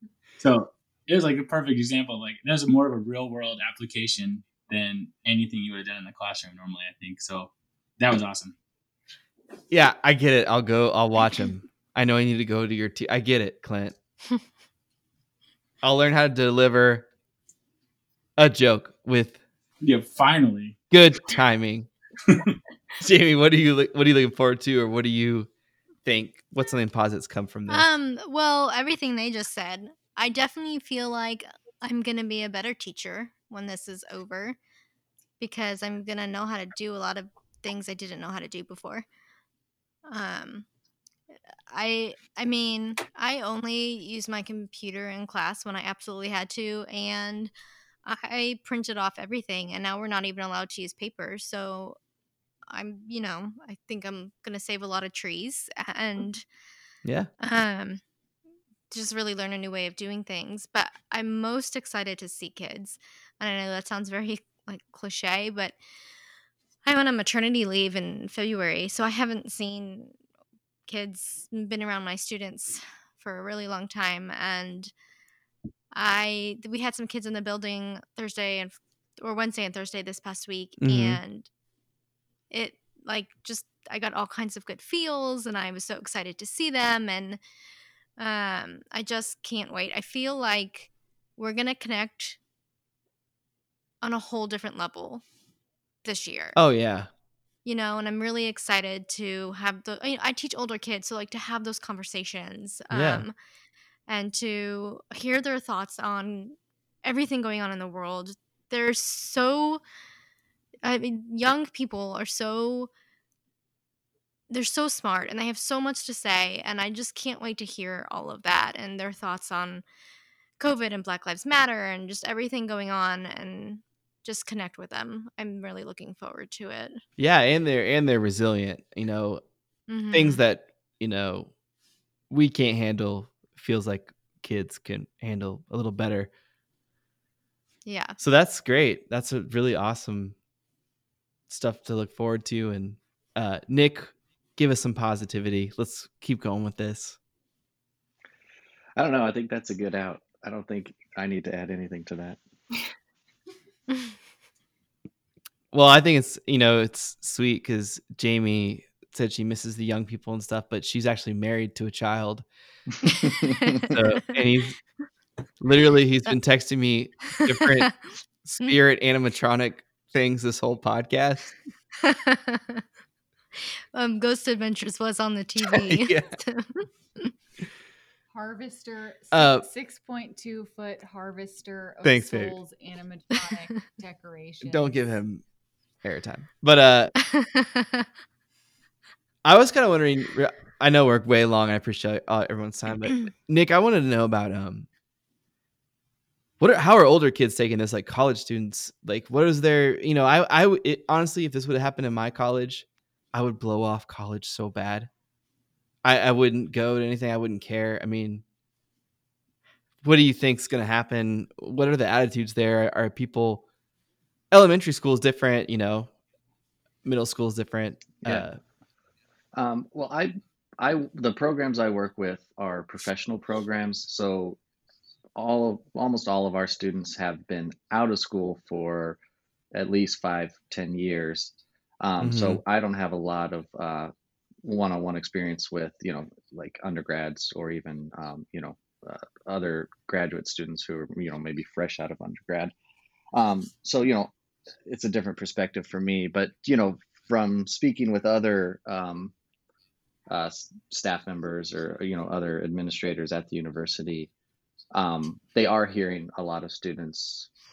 So it was like a perfect example. Like there's more of a real world application than anything you would have done in the classroom normally. I think so. That was awesome. yeah i get it i'll go i'll watch him i know i need to go to your t- i get it clint i'll learn how to deliver a joke with Yeah, finally. good timing. Jamie, what are you what are you looking forward to, or what do you think? What's something positive that's come from this? Um, well, everything they just said, I definitely feel like I'm gonna be a better teacher when this is over because I'm gonna know how to do a lot of things I didn't know how to do before. Um, I I mean, I only use my computer in class when I absolutely had to, and I printed off everything, and now we're not even allowed to use paper. So I'm, you know, I think I'm gonna save a lot of trees and yeah, um just really learn a new way of doing things but i'm most excited to see kids and i know that sounds very like cliche but i'm on a maternity leave in february so i haven't seen kids been around my students for a really long time and i we had some kids in the building thursday and or wednesday and thursday this past week Mhm. and it like just I got all kinds of good feels and I was so excited to see them and um I just can't wait. I feel like we're going to connect on a whole different level this year. oh yeah, You know, and I'm really excited to have the you know, I teach older kids so like to have those conversations um Yeah. and to hear their thoughts on everything going on in the world. They're so I mean, young people are so they're so smart and they have so much to say and I just can't wait to hear all of that and their thoughts on COVID and Black Lives Matter and just everything going on and just connect with them. I'm really looking forward to it. Yeah, and they're and they're resilient. You know, things Mhm. that you know we can't handle feels like kids can handle a little better. Yeah. So that's great. That's a really awesome stuff to look forward to. And uh, Nick, give us some positivity. Let's keep going with this. I don't know. I think that's a good out. I don't think I need to add anything to that. Well, I think it's you know it's sweet because Jamie said she misses the young people and stuff, but she's actually married to a child. So and he's literally he's been texting me different spirit animatronic things this whole podcast. um, Ghost Adventures was on the TV. Harvester, Uh, six point two foot harvester of Thanks, souls animatronic decoration. Don't give him airtime. But uh I was kind of wondering. I know we're way long. I appreciate uh, everyone's time, but Nick, I wanted to know about um, what are how are older kids taking this? Like college students, like what is their? You know, I it, honestly, if this would have happened in my college, I would blow off college so bad. I I wouldn't go to anything. I wouldn't care. I mean, what do you think's going to happen? What are the attitudes there? Are people? Elementary school is different, you know. Middle school is different. Yeah. Uh, Um, well, I, I, the programs I work with are professional programs, so all of, almost all of our students have been out of school for at least five, ten years. Um, So I don't have a lot of uh, one-on-one experience with, you know, like undergrads or even, um, you know, uh, other graduate students who are, you know, maybe fresh out of undergrad. Um, so, you know, it's a different perspective for me, but, you know, from speaking with other um, uh, staff members or you know other administrators at the university, um, they are hearing a lot of students,